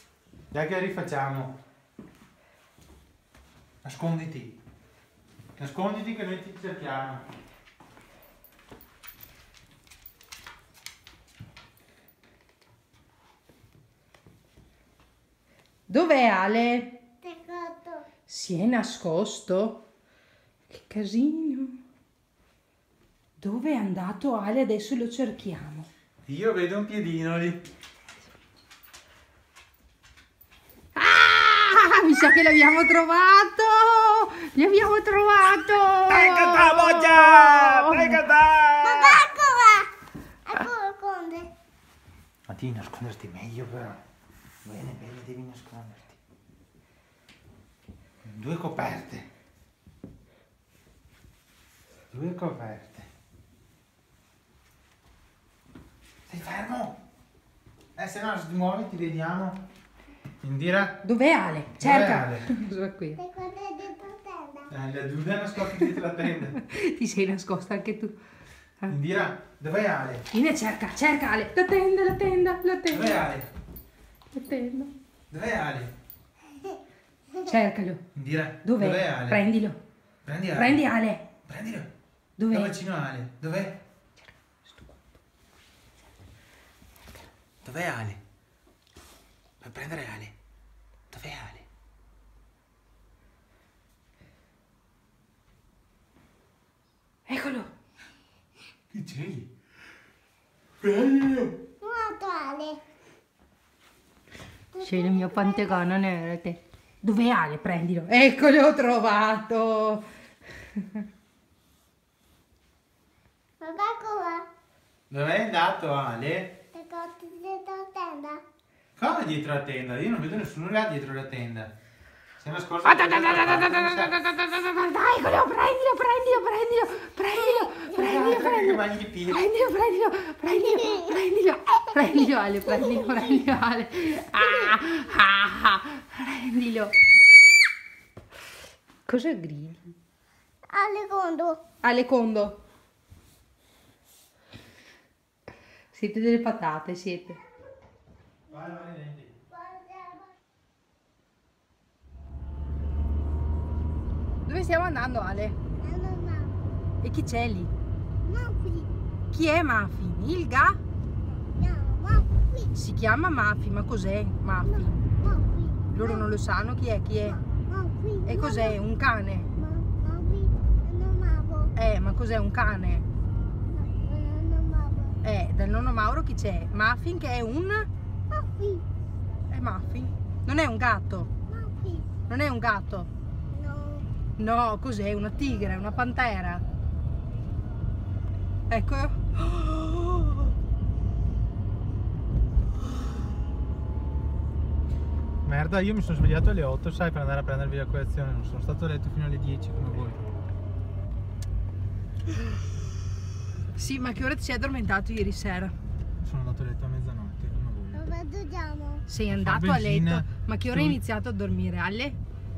Dai che rifacciamo. Nasconditi. Nasconditi che noi ti cerchiamo. Dov'è Ale? Si è nascosto? Che casino. Dove è andato Ale? Adesso lo cerchiamo. Io vedo un piedino lì. Pensa che l'abbiamo trovato! L'abbiamo trovato! Ecco la boccia! Ecco Ma eccola! Ecco lo conde! Ma devi nasconderti meglio però. Bene, bene, devi nasconderti. Due coperte. Due coperte. Stai fermo! Eh, se no, smuoviti, vediamo. Indira? Dov'è Ale? Cerca! Ale? Cosa qui? Eh, la Duda è nascosta dietro la tenda. Ti sei nascosta anche tu. Ah. Indira, dov'è Ale? Vieni, cerca, cerca Ale! La tenda, la tenda, la Dov'è tenda, Ale? la tenda. Dov'è Ale? Cercalo. Indira, Dov'è? dov'è Ale? Prendilo. Prendi Ale. Prendi Ale. Prendilo. Dov'è? Da vicino a Ale. Dov'è? Dov'è Ale? Puoi prendere Ale. Sì. Bello. Natale. C'è il mio pantegano nero. Dove è Ale? Prendilo. Ecco, l'ho trovato. Papà qua. Dove è andato Ale? Dietro tenda. Cosa dietro la tenda? Io non vedo nessuno là dietro la tenda. Si è nascosto. Ah, da, da, da, da, da, da, da, da, da, da, da, da, da, da, Eccolo, prendilo, prendilo, prendilo, prendilo, prendilo, che prendilo. piedi. Prendilo, prendilo, prendilo, prendilo, prendilo Ale, prendilo, prendilo Ale. Ah, ah, ah, prendilo. Cosa gridi? Ale, condo. Ale Condo. Siete delle patate, siete. Vai, vai, dentro. Dove stiamo andando Ale? E chi c'è lì? Qui. Chi è Muffin? Ilga? No, Muffy. Si chiama Mafi, ma cos'è Mafi? Muffy. Loro non lo sanno chi è, chi è. Muffy. E cos'è? Un cane? Muffy. Non mavo. Eh, ma cos'è un cane? Eh, dal nonno Mauro chi c'è? Muffin che è un... Muffy. È Muffin. Non è un gatto. Muffy. Non è un gatto. No. Cos'è? Una tigre, una pantera. Ecco. Merda, io mi sono svegliato alle 8, sai, per andare a prendervi la colazione. Non sono stato a letto fino alle 10 come voi. Sì, ma che ora ti sei addormentato ieri sera? Sono andato a letto a mezzanotte come voi. Dove andiamo? Sei andato a letto. Ma che ora hai iniziato a dormire? Alle?